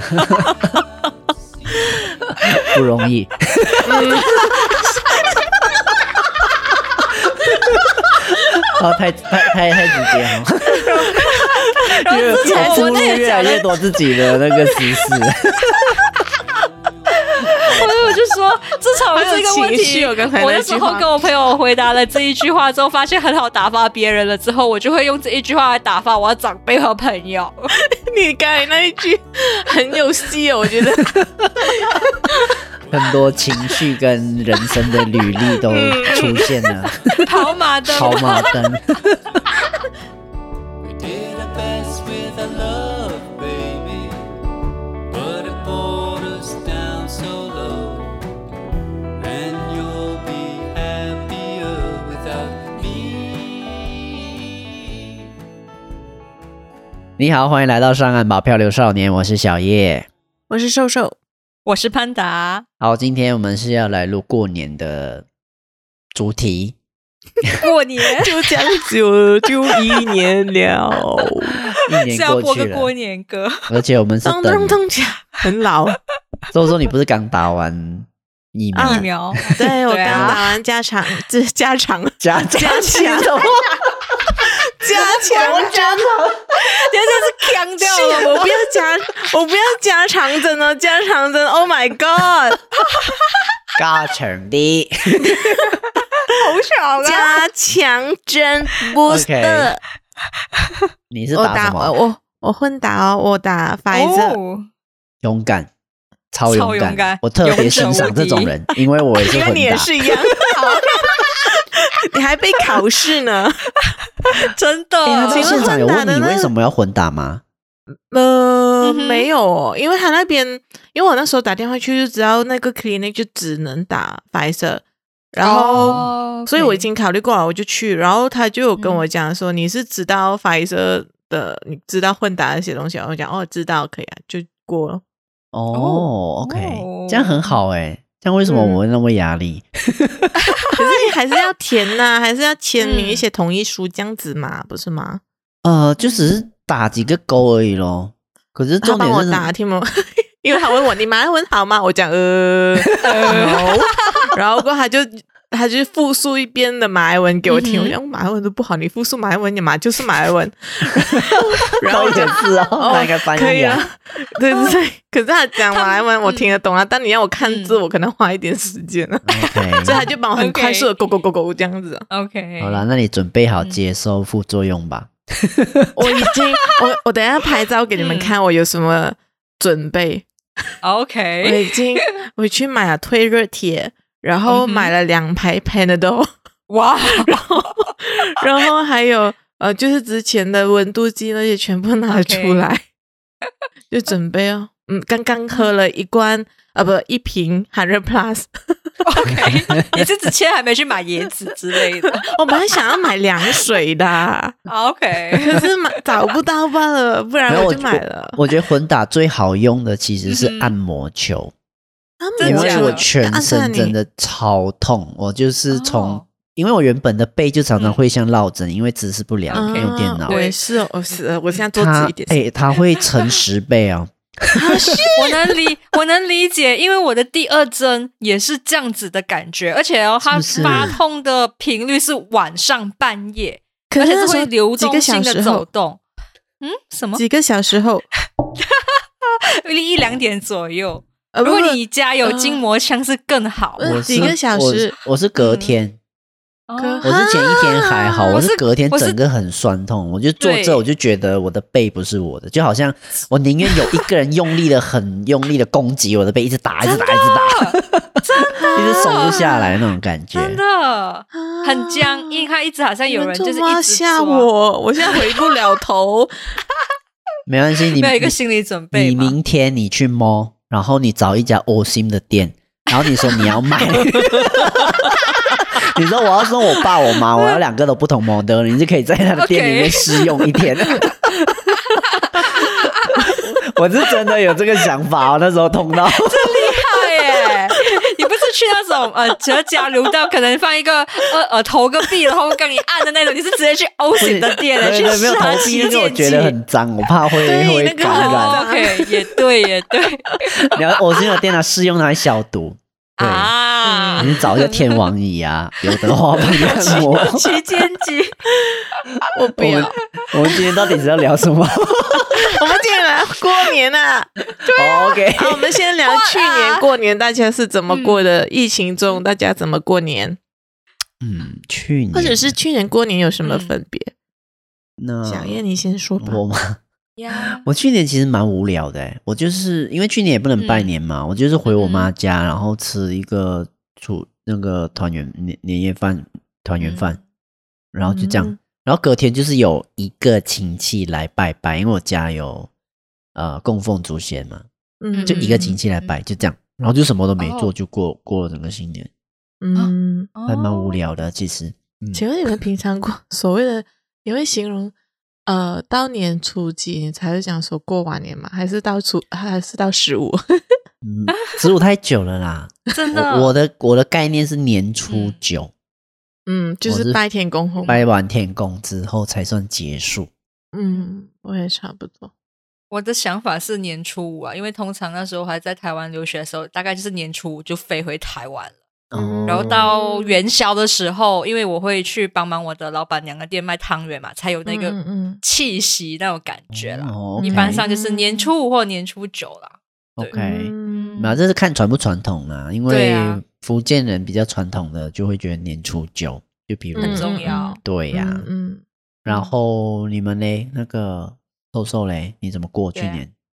不 容易。 哦，太太太太直接了， 然后之前付我出那也越来讲了越多自己的那个私事，我我就说，自从这个问好有情绪题，哦刚才那句话我那时候跟我朋友回答了这一句话之后，发现很好打发别人了。之后我就会用这一句话来打发我的长辈和朋友。 你刚才那一 句很有戏哦，我觉得。很多情绪跟人生的履历都嗯出现 了，跑马灯，跑马灯。 We did our best with our love, baby, but it brought us down so low. And you'll be happier without me. 你好，欢迎来到上岸吧，漂流少年，我是小叶。 我是瘦瘦，我是潘达，好，今天我们是要来录过年的主题，过年就将久就一年了，一 是年要播过去个了，过年 歌。而且我们是咚等咚。咚锵，很老。周周，你不是刚打完疫苗？啊疫苗，对我对刚啊打完加 长，这加长加加起来的话，加强针，等一下是腔掉了。我不要加，我不要加长针哦，加长针，Oh my God，加成 的。好啦，加强针 booster，你是我打什打么？我我我混打哦，我打白色，哦勇敢，超勇超勇敢我特别欣赏这种人，因为我也是因为混 你也打。是一样，好 你还被考试呢，真诶他的，在 请问现场有问混打的你那为什么要混打吗？呃嗯，哼没有哦，因为他那边，因为我那时候打电话去就知道那个 clinic 就只能打白色，然后。哦所以我已经考虑过了，我就去。然后他就有跟我讲说，你是知道 Pfizer 的，你知道混打那些东西吗。我讲哦，知道，可以啊，就过了。 哦哦，OK，这样很好哎。这样为什么嗯我会那么压力？可是你还是要填呐、还是要签名嗯一些同意书这样子嘛，不是吗？呃，就只是打几个勾而已咯。可是他重啊帮点我是， 打听吗？因为他问我你马来文好吗？我讲呃 no，然后过后他就他就复述一遍的马来文给我听。嗯哼我讲马来文都不好，你复述马来文，你嘛就是马来文。然后高一我就点字哦，那应该翻可以译啊啊。，对对对。可是他讲马来文我听得懂啊，但你要我看字，嗯我可能花一点时间啊。 OK，所以他就帮我很快速的 OK 勾勾勾勾这样子啊。 OK，好啦，，那你准备好接受副作用吧。我已经，我我等一下拍照给你们看，我有什么准备。我 OK，已经我去买了退热贴，然嗯后哼买了两排 Panadol， 哇， 然后还有呃，就是之前的温度计那些全部拿 OK 出来，就准备哦。嗯，刚刚喝了一罐啊，不一瓶 Hundred Plus， OK，你 是之前还没去买椰子之类的我本来想要买凉水的啊， ？OK， 可是买找不到罢了，不然没有我就买了。我觉得混打最好用的其实是嗯哼按摩球，啊真因的假为的我全身真，没有按的超痛，我就是从、哦因为我原本的背就常常嗯会像落枕，因为姿势不良、看你用电脑啊，我也是哦，我是我现在坐它直一点。哎、它会乘十倍哦，我能理我能理解，因为我的第二针也是这样子的感觉，而且哦，它是不是发痛的频率是晚上半夜，可而且那是时候会流几动个小性的时走后，动。嗯，什么？几个小时后，一两点左右。呃，如不呃果不你家有筋膜枪是更好。 嗯我是几个小时嗯我，我是隔天。哦 我是前一天还好，啊我是隔天我是整个很酸痛，我就坐对这我就觉得我的背不是我的，就好像我宁愿有一个人用力的很用力的攻击我的背，一直打，一直打，一直打， 一直松不下来那种感觉。真的啊很僵硬，它一直好像有人就是你们一做直吗吓抓，我，我现在回不了头。没关系，你没有一个你心理准备你嘛。明天你去摸，然后你找一家 O 心的店，然后你说你要买。 你说我要送我爸我妈，我要 两个都不同 model，你就可以在他的店里 OK 面试用一天。我是真的有这个想法、哦，那时候痛到害耶！ 你不是去那种呃折夹流道，可能放一个呃呃投个币，然后跟你按的那种，你是直接去 O 型的店 对去对没有试头啊皮，旗因为我舰觉机。得很脏，我怕会对会那个感很染。脏 OK，也对，也对你要恶心的电脑试用拿来消毒，对，啊！你找一个天王椅啊， 刘德华帮你按摩。旗舰机， 我不我要们。我们今天到底是要聊什么、 哦我们竟然过 年啊！ o k 啊，我们先聊去年过年大家是怎么过的，疫情中大家怎么过年，嗯，去年或者是去年过年有什么分别？那小叶，你先说吧。嗯我吗？我去年其实蛮无聊的欸，我就是因为去年也不能拜年嗯嘛，我就是回我妈家，然后吃一个煮那个团圆年年夜饭、团圆饭，然后就这样。嗯然后隔天就是有一个亲戚来拜拜，因为我家有呃供奉祖先嘛，嗯就一个亲戚来拜，就这样。然后就什么都没做，哦就过过了整个新年，啊嗯， 还蛮无聊的。其实，嗯，请问你们平常过所谓的，你会形容呃到年初几你才会讲说过完年吗？还是到初还是到十五？ 嗯，十五太久了啦。真的，我我的我的概念是年初嗯九，嗯，就我是是拜天公后。拜完天公之后才算结束。嗯，我也差不多。我的想法是年初五啊，因为通常那时候还在台湾留学的时候，大概就是年初五就飞回台湾了。哦嗯然后到元宵的时候，因为我会去帮忙我的老板娘的店卖汤圆嘛，才有那嗯个嗯气息那种感觉啦。哦，OK，一般上就是年初五或年初九啦。 OK，嗯那这是看传不传统啦、因对为啊福建人比较传统的就会觉得年初九，就比如很嗯重要对呀、嗯嗯，然后你们嘞，那个瘦瘦嘞，你怎么过去对啊年？